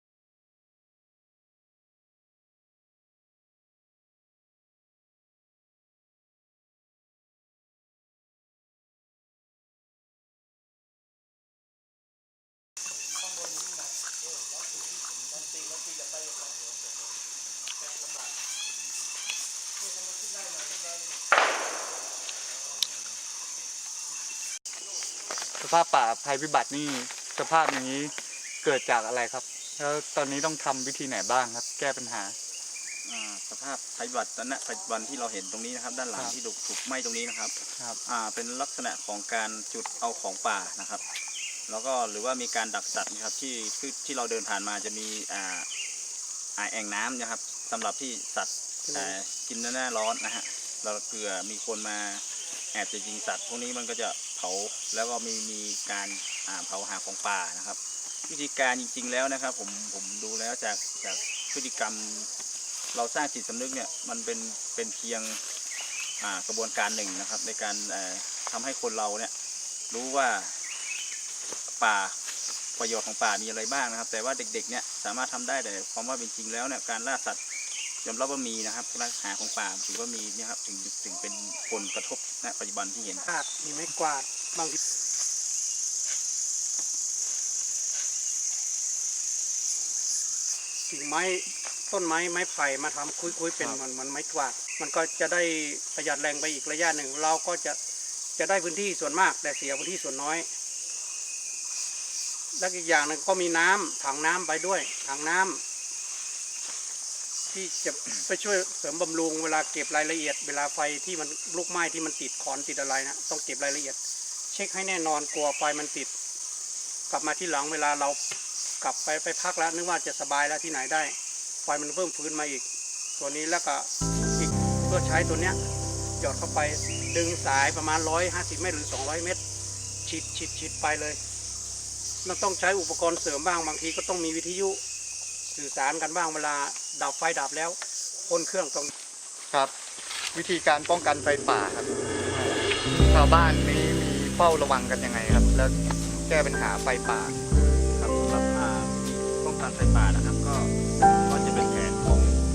ภาพป่าภัยพิบัตินี่สภาพอย่างนี้เกิดจากอะไรครับ แล้วตอนนี้ต้องทำวิธีไหนบ้างครับ แก้ปัญหาอ่าสภาพภัยพิบัติณปัจจุบันที่เราเห็นตรงนี้นะครับ ด้านหลังครับที่ถูกถูกไหม้ตรงนี้นะครับครับอ่าเป็นลักษณะของการจุดเอาของป่านะครับ แล้วก็หรือว่ามีการดักสัตว์นะครับที่ที่ที่เราเดินผ่านมาจะมีอ่าอ่าแอ่งน้ำนะครับสำหรับที่สัตว์อ่ากินหน้าร้อนนะฮะเราเผื่อมีคนมา แอบจะยิงสัตว์พวกนี้มันก็จะเผาแล้วก็มีมีการเผาหาของป่านะครับ วิธีการจริง ๆ แล้วนะครับ ผมผมดูแล้วจากจากพฤติกรรมเราสร้างจิตสำนึกเนี่ยมันเป็นเป็นเพียงกระบวนการหนึ่งนะครับ ในการเอ่อทำให้คนเราเนี่ยรู้ว่าป่าประโยชน์ของป่ามีอะไรบ้างนะครับ แต่ว่าเด็กๆเนี่ยสามารถทำได้แต่ความว่าเป็นจริงแล้วเนี่ยการล่าสัตว์ ยอมรับว่ามีนะครับการหาของป่าถือว่ามีเนี่ยครับถึงถึงเป็นผลกระทบณปัจจุบันที่เห็นคาดมีไม้กวาดบางทีกิ่งไม้ต้นไม้ไม้ไผ่มาทำคุยๆเป็นครับเหมือนเหมันไม้กวาด มันก็จะได้ประหยัดแรงไปอีกระยะหนึ่ง เราก็จะจะได้พื้นที่ส่วนมากแต่เสียพื้นที่ส่วนน้อย และอีกอย่างหนึ่งก็มีน้ำถังน้ำไปด้วยถังน้ำ ที่จะไปช่วยเสริมบำรุงเวลาเก็บรายละเอียด เวลาไฟที่มันลุกไหม้ที่มันติดขอนติดอะไรนะต้องเก็บรายละเอียด เช็คให้แน่นอนกลัวไฟมันติด กลับมาที่หลังเวลาเรากลับไปไปพักแล้วนึกว่าจะสบายแล้วที่ไหนได้ไฟมันเพิ่มฟื้นมาอีก ตัวนี้แล้วก็อีกเพื่อใช้ตัวเนี้ยหยอดเข้าไปดึงสายประมาณ 150 เมตรหรือ 200 เมตรฉีดฉีดฉีดไปเลยมันต้องใช้อุปกรณ์เสริมบ้างบางทีก็ต้องมีวิทยุ สื่อสารกันบ้างเวลาดับไฟดับแล้วพ่นเครื่องต้องครับ วิธีการป้องกันไฟป่าครับชาวบ้านนี้มีเฝ้าระวังกันยังไงครับ แล้วแก้ปัญหาไฟป่าครับสำหรับอ่าป้องกันไฟป่านะครับ ก็ก็จะเป็นแผนของ